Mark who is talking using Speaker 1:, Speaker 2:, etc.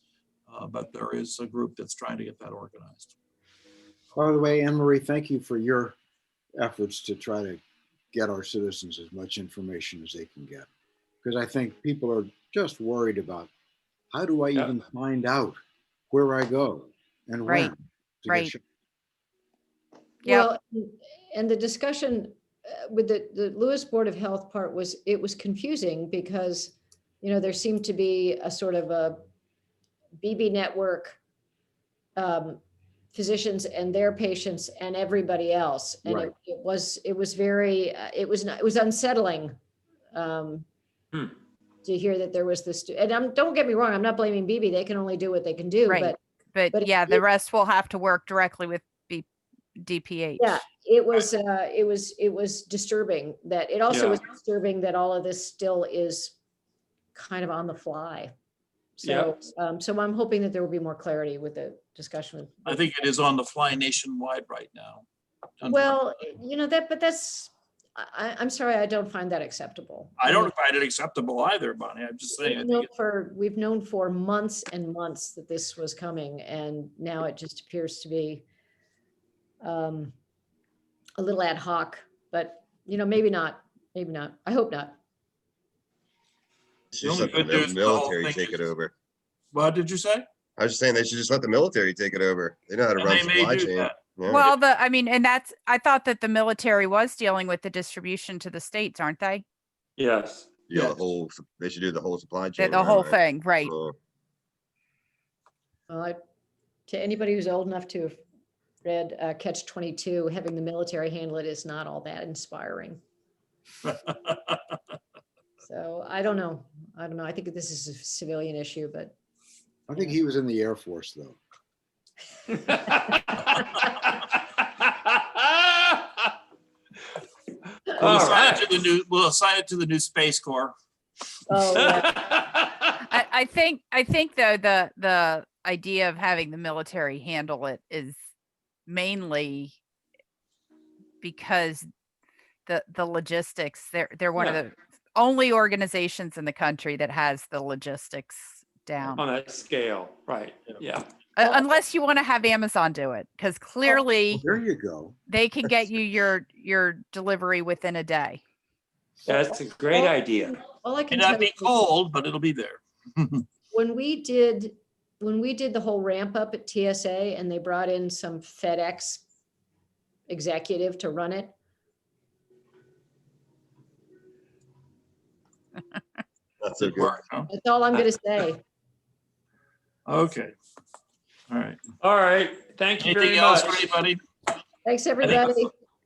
Speaker 1: Uh, But there is a group that's trying to get that organized.
Speaker 2: By the way, Anne Marie, thank you for your efforts to try to get our citizens as much information as they can get. Because I think people are just worried about, how do I
Speaker 1: Yeah.
Speaker 2: even find out where I go and
Speaker 3: Right,
Speaker 2: when? to get
Speaker 3: right.
Speaker 2: shot?
Speaker 3: Yep.
Speaker 4: Well, and- And the discussion uh, with the, the Lewis Board of Health part was, it was confusing because, you know, there seemed to be a sort of a BB network, um, physicians and their patients and everybody else. And
Speaker 2: Right.
Speaker 4: it it was, it was very, uh, it was, not- it was unsettling um,
Speaker 1: Hmm.
Speaker 4: to hear that there was this, and I'm, don't get me wrong, I'm not blaming BB. They can only do what they can do,
Speaker 3: Right.
Speaker 4: but but
Speaker 3: But
Speaker 4: it
Speaker 3: yeah, the
Speaker 4: is-
Speaker 3: rest will have to work directly with B- DPH.
Speaker 4: Yeah, it was, uh, it was, it was disturbing that, it also
Speaker 1: Yeah.
Speaker 4: was disturbing that all of this still is kind of on the fly. So, um, so I'm hoping that there will be more clarity with the discussion. with-
Speaker 1: I think it is on the fly nationwide right now.
Speaker 4: Well, you know, that, but that's, I, I- I'm sorry, I don't find that acceptable.
Speaker 1: I don't find it acceptable either, Bonnie. I'm just saying. I
Speaker 4: We've
Speaker 1: think
Speaker 4: known
Speaker 1: it-
Speaker 4: for, we've known for months and months that this was coming and now it just appears to be um, a little ad hoc, but you know, maybe not, maybe not. I hope not.
Speaker 1: The
Speaker 5: Should
Speaker 1: only
Speaker 5: just let
Speaker 1: good news
Speaker 5: the
Speaker 1: is the whole
Speaker 5: military
Speaker 1: thing
Speaker 5: take it
Speaker 1: is-
Speaker 5: over.
Speaker 1: What did you say?
Speaker 5: I was just saying they should just let the military take it over. They know how to
Speaker 1: And They
Speaker 5: run
Speaker 1: may
Speaker 5: supply
Speaker 1: do
Speaker 5: chain.
Speaker 1: that.
Speaker 5: Yeah.
Speaker 3: Well, the, I mean, and that's, I thought that the military was dealing with the distribution to the states, aren't they?
Speaker 6: Yes,
Speaker 5: Yeah,
Speaker 1: yeah.
Speaker 5: the whole, su- they should do the whole supply
Speaker 3: The,
Speaker 5: chain.
Speaker 3: the
Speaker 5: around
Speaker 3: whole
Speaker 5: it.
Speaker 3: thing, right?
Speaker 5: Yeah.
Speaker 4: Well, I- To anybody who's old enough to have read uh, Catch 22, having the military handle it is not all that inspiring. So I don't know. I don't know. I think this is a civilian issue, but
Speaker 2: I think he was in the Air Force, though.
Speaker 1: We'll
Speaker 6: All
Speaker 1: assign it
Speaker 6: right.
Speaker 1: to the new, we'll assign it to the new Space Corps.
Speaker 4: oh, yeah.
Speaker 3: I, I think, I think though, the, the idea of having the military handle it is mainly because the, the logistics, they're, they're one of
Speaker 6: Yeah.
Speaker 3: the only organizations in the country that has the logistics down.
Speaker 6: On that scale, right, yeah.
Speaker 3: Uh,
Speaker 4: Well-
Speaker 3: unless you want to have Amazon do it, because clearly
Speaker 2: Well, There you go.
Speaker 3: they can get you your your delivery within a day.
Speaker 6: That's a great idea.
Speaker 4: all I
Speaker 1: May
Speaker 4: can tell
Speaker 1: not
Speaker 4: you,
Speaker 1: be cold, but it'll be there.
Speaker 4: when we did, when we did the whole ramp up at TSA and they brought in some FedEx executive to run it,
Speaker 5: Not so good.
Speaker 1: Work, huh?
Speaker 4: that's all I'm going to say.
Speaker 1: Okay. All right.
Speaker 6: All right, thank you
Speaker 1: Anything
Speaker 6: very
Speaker 1: else
Speaker 6: much.
Speaker 1: for anybody?
Speaker 4: Thanks, everybody.
Speaker 3: All